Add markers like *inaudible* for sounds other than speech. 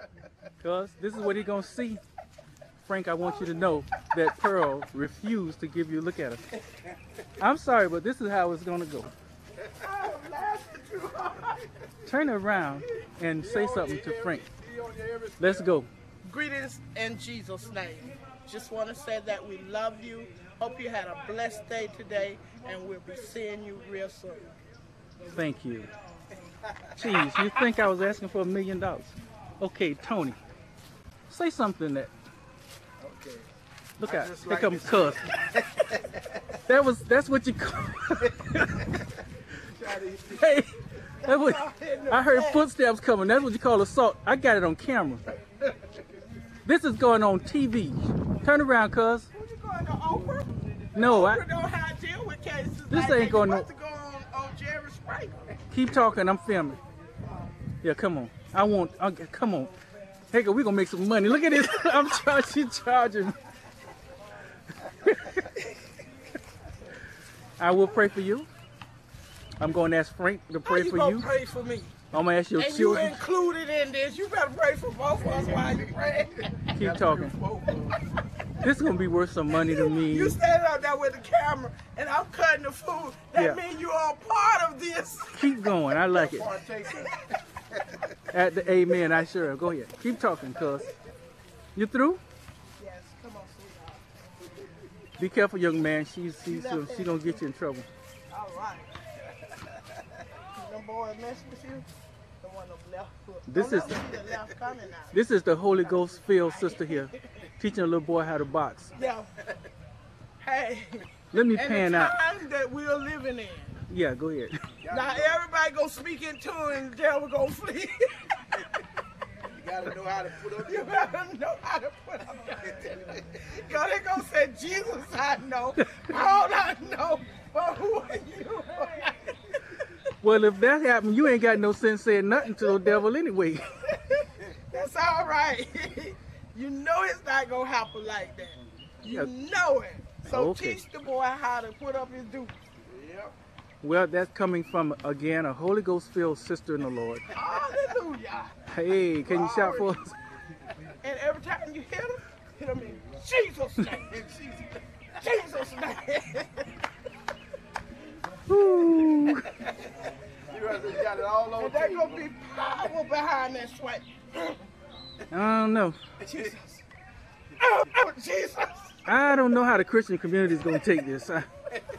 Cuz this is what he gonna see. Frank, I want you to know that Pearl refused to give you a look at her. I'm sorry, but this is how it's gonna go. I'm laughing too hard. Turn around and say something to Frank. Let's go. Greetings in Jesus' name. Just want to say that we love you. Hope you had a blessed day today, and we'll be seeing you real soon. Thank you. Jeez, you think I was asking for a million dollars? Okay, Tony, say something that. Okay. Look out, here like comes Cuz. *laughs* that was that's what you call. *laughs* hey, that was, I heard footsteps coming. That's what you call assault. I got it on camera. This is going on TV. Turn around, Cuz. Who you going to Oprah? No, Oprah I don't have deal with cases. This like ain't going no- supposed to go on, on Jerry Springer. Keep talking. I'm filming. Yeah, come on. I want. Okay, come on. Hey, we gonna make some money. Look at this. *laughs* I'm charging. Charging. *laughs* I will pray for you. I'm going to ask Frank to pray you for you. pray for me? I'm gonna ask your And you children. included in this. You better pray for both of us while you pray. Keep talking. *laughs* This is gonna be worth some money to me. You out there with the camera, and I'm cutting the food. That Yeah. means you are part of this. Keep going. I like it. *laughs* At the amen, I sure. am. Go ahead. Keep talking, cuz. You through? Yes, come on, sweetheart. Be careful, young man. She's she's uh, she gonna get you in trouble. All right. *laughs* Them boys mess with you. The one on the left. This is- let me see the left coming now. This is the Holy Ghost filled sister here, teaching a little boy how to box. Yeah. Hey. Let me pan the out. time that we're living in. Yeah, go ahead. Now everybody gonna speak in it and the devil gonna flee. *laughs* You gotta know how to put up you better know how to put up God, they gonna say, Jesus, I know. All I know, but who are you? Well, if that happened, you ain't got no sense saying nothing to the devil anyway. *laughs* That's all right. *laughs* you know it's not gonna happen like that. You Yeah. know it. So Okay. teach the boy how to put up his dukes. Yep. Well, that's coming from again a Holy Ghost filled sister in the Lord. Hallelujah. Hey, can you shout for us? And every time you hit him, hit him in Jesus' name. Jesus' name. Woo. You already got it all on and there's gonna be power behind that sweat. I don't know. Jesus. Oh, oh, Jesus. I don't know how the Christian community is gonna take this. I,